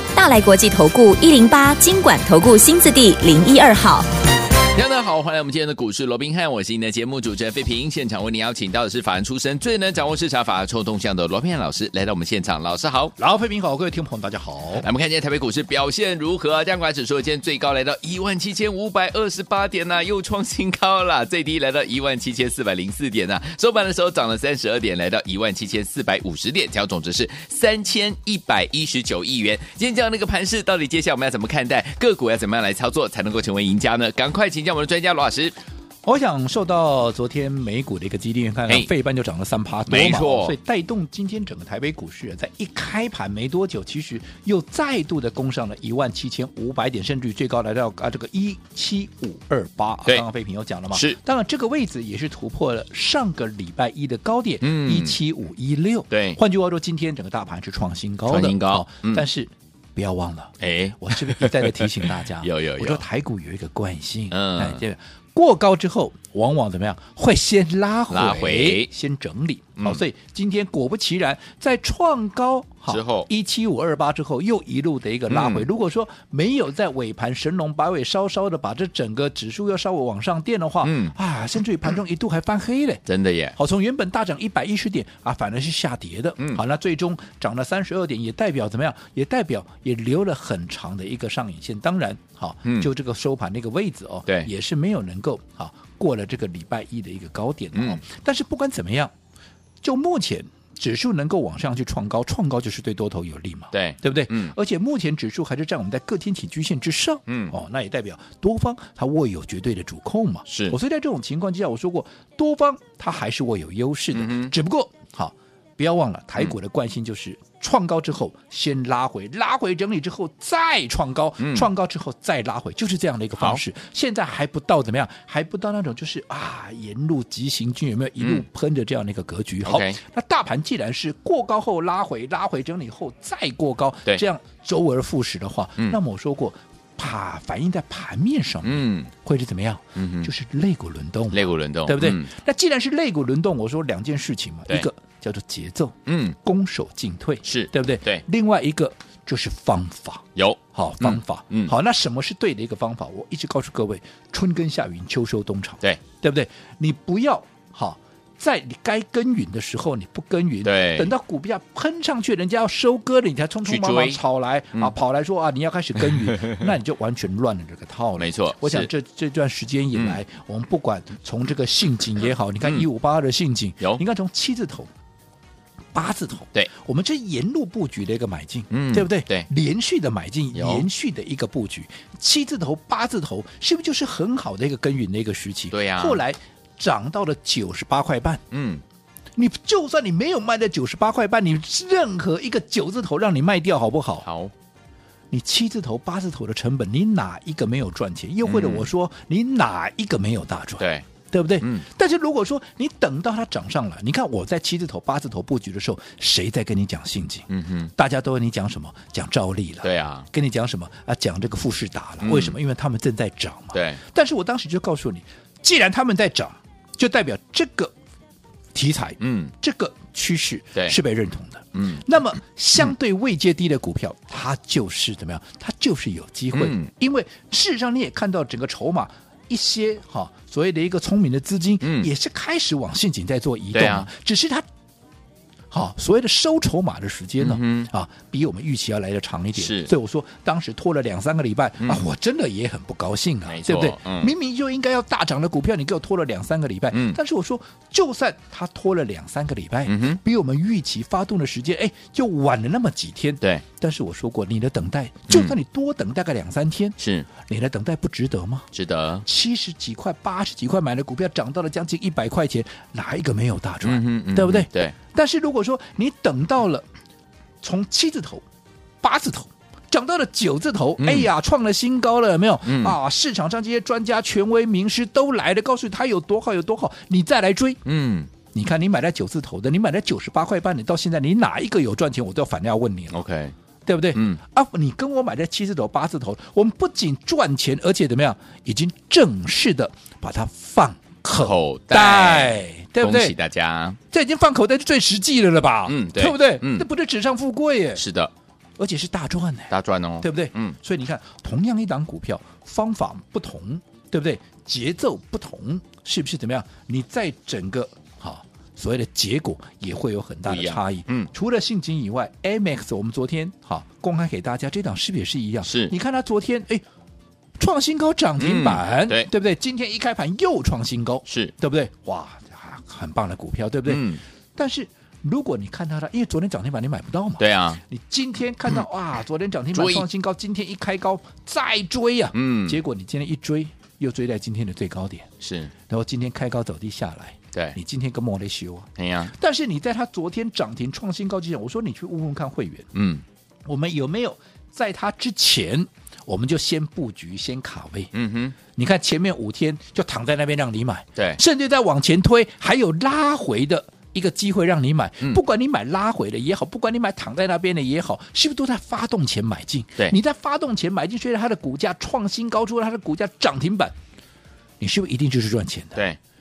大来国际投顾一零八金管投顾新字第零一二号。大家好，欢迎来我们今天的股市罗宾汉，我是你的节目主持人费平。现场为你邀请到的是法案出身、最能掌握市场法臭动向的罗宾汉老师，来到我们现场。老师好，然后，费平好，各位听众朋友，大家好。来我们看今天台北股市表现如何？加管指数今天最高来到一万七千五百二十八点呐、又创新高了。最低来到一万七千四百零四点呐、收盘的时候涨了三十二点，来到一万七千四百五十点，成交总值是三千一百一十九亿元。今天这样的一个盘势，到底接下来我们要怎么看待个股？要怎么样来操作才能够成为赢家呢？赶快请教我们的专家罗老师。我想受到昨天美股的一个激励，看看哎费半就涨了三趴多嘛，没错所以带动今天整个台北股市啊在一开盘没多久，其实又再度的攻上了一万七千五百点，甚至于最高来到啊这个一七五二八。对刚刚费平有讲了嘛，是当然这个位置也是突破了上个礼拜一的高点，嗯一七五一六。对换句话说，今天整个大盘是创新高的，创新高好嗯但是不要忘了。哎，？我是不是一再的提醒大家啊 有有有我说台股有一个惯性，嗯哎，这个过高之后，往往怎么样？会先拉回，拉回先整理。嗯好、所以今天果不其然，在创高好之后一七五二八之后，又一路的一个拉回。嗯如果说没有在尾盘神龙摆尾，稍稍的把这整个指数要稍微往上垫的话，嗯啊，甚至于盘中一度还翻黑嘞。真的耶，好，从原本大涨一百一十点啊，反而是下跌的。嗯好，那最终涨了三十二点，也代表怎么样？也代表也留了很长的一个上影线。当然，好，嗯就这个收盘那个位置哦，对也是没有能够好过了这个礼拜一的一个高点哦。嗯但是不管怎么样，就目前指数能够往上去创高，创高就是对多头有利嘛。对对不对？嗯而且目前指数还是站我们在各天体均线之上，嗯哦，那也代表多方它握有绝对的主控嘛。是我所以在这种情况之下，我说过多方它还是握有优势的，嗯哼只不过好。不要忘了，台股的惯性就是创高之后先拉回，拉回整理之后再创高，嗯创高之后再拉回，就是这样的一个方式。现在还不到怎么样，还不到那种就是啊沿路急行军有没有一路嗯喷着这样的一个格局？好 OK，那大盘既然是过高后拉回，拉回整理后再过高，对这样周而复始的话，嗯那么我说过，把反映在盘面上面嗯会是怎么样？嗯哼就是肋骨轮动嘛，肋骨轮动，对不对？嗯那既然是肋骨轮动，我说两件事情嘛，对一个叫做节奏，嗯，攻守进退，是对不对？对另外一个就是方法。有好嗯方法，嗯好，那什么是对的一个方法？我一直告诉各位，春耕夏耘，秋收冬藏，对对不对？你不要好，在你该耕耘的时候你不耕耘，对等到股价喷上去，人家要收割了，你才匆匆忙去追忙跑来、啊，跑来说啊，你要开始耕 耘，那你就完全乱了这个套路。没错我想是这这段时间以来，我们不管从这个陷阱也好，你看嗯一五八二的陷阱，有你看从七字头。八字头，对我们这沿路布局的一个买进，嗯对不对？对连续的买进，有连续的一个布局，七字头、八字头，是不是就是很好的一个耕耘的一个时期？对呀后来涨到了九十八块半，嗯你就算你没有卖在九十八块半，你任何一个九字头让你卖掉，好不好？好你七字头、八字头的成本，你哪一个没有赚钱？又或者嗯我说，你哪一个没有大赚？对对不对？嗯但是如果说你等到它涨上来，你看我在七字头、八字头布局的时候，谁在跟你讲信阱？嗯哼大家都跟你讲什么？讲照例了。对啊跟你讲什么啊？讲这个富士达了，嗯为什么？因为他们正在涨嘛。。对但是我当时就告诉你，既然他们在涨，就代表这个题材、嗯这个趋势对是被认同的。嗯那么相对位阶低的股票，它就是怎么样？它就是有机会，嗯因为事实上你也看到整个筹码。一些哈、所谓的一个聪明的资金，嗯也是开始往陷阱在做移动对啊只是它好、所谓的收筹码的时间呢、嗯啊，比我们预期要来的长一点。是所以我说当时拖了两三个礼拜、嗯啊，我真的也很不高兴啊没，错对不对、嗯明明就应该要大涨的股票，你给我拖了两三个礼拜。嗯但是我说，就算它拖了两三个礼拜，嗯哼比我们预期发动的时间，哎，就晚了那么几天。对但是我说过，你的等待，就算你多等大概两三天，是你的等待不值得吗？值得七十几块、八十几块买的股票，涨到了将近一百块钱，哪一个没有大赚？嗯哼嗯哼对不对？对。但是如果说你等到了从七字头、八字头。涨到了九字头，嗯哎呀，创了新高了，有没有？嗯啊，市场上这些专家、权威、名师都来了，告诉你它有多好，有多好，你再来追，嗯你看，你买在九字头的，你买在九十八块半的，到现在你哪一个有赚钱？我都要反正要问你了， ，OK，对不对？哦嗯啊，你跟我买在七字头、八字头，我们不仅赚钱，而且怎么样，已经正式的把它放口口袋袋，对不恭喜对？大家，这已经放口袋是最实际的了吧？嗯对不对？嗯这不是纸上富贵耶，是的，而且是大赚呢。大赚哦，对不对？嗯，所以你看，同样一档股票，方法不同，对不对？节奏不同，是不是怎么样？你在整个哈、所谓的结果也会有很大不的一样差异。嗯除了信金以外，Amex 我们昨天哈、公开给大家，这档是不是也是一样？是你看它昨天哎创新高涨停板，嗯对对不对？今天一开盘又创新高，是，对不对？哇，啊很棒的股票，对不对？嗯，但是如果你看到它，因为昨天涨停板你买不到嘛，对啊，你今天看到哇，昨天涨停板追创新高，今天一开高再追呀、嗯结果你今天一追，又追在今天的最高点，是，然后今天开高走低下来，对你，今天跟莫雷修啊。哎呀，但是你在它昨天涨停创新高之前，我说你去问问看会员，嗯我们有没有在它之前，我们就先布局、先卡位。嗯哼，你看前面五天就躺在那边让你买，对，甚至在往前推，还有拉回的一个机会让你买。嗯不管你买拉回的也好，不管你买躺在那边的也好，是不是都在发动前买进？对你在发动前买进，随着它的股价创新高出，它的股价涨停板，你是不是一定就是赚钱的？对，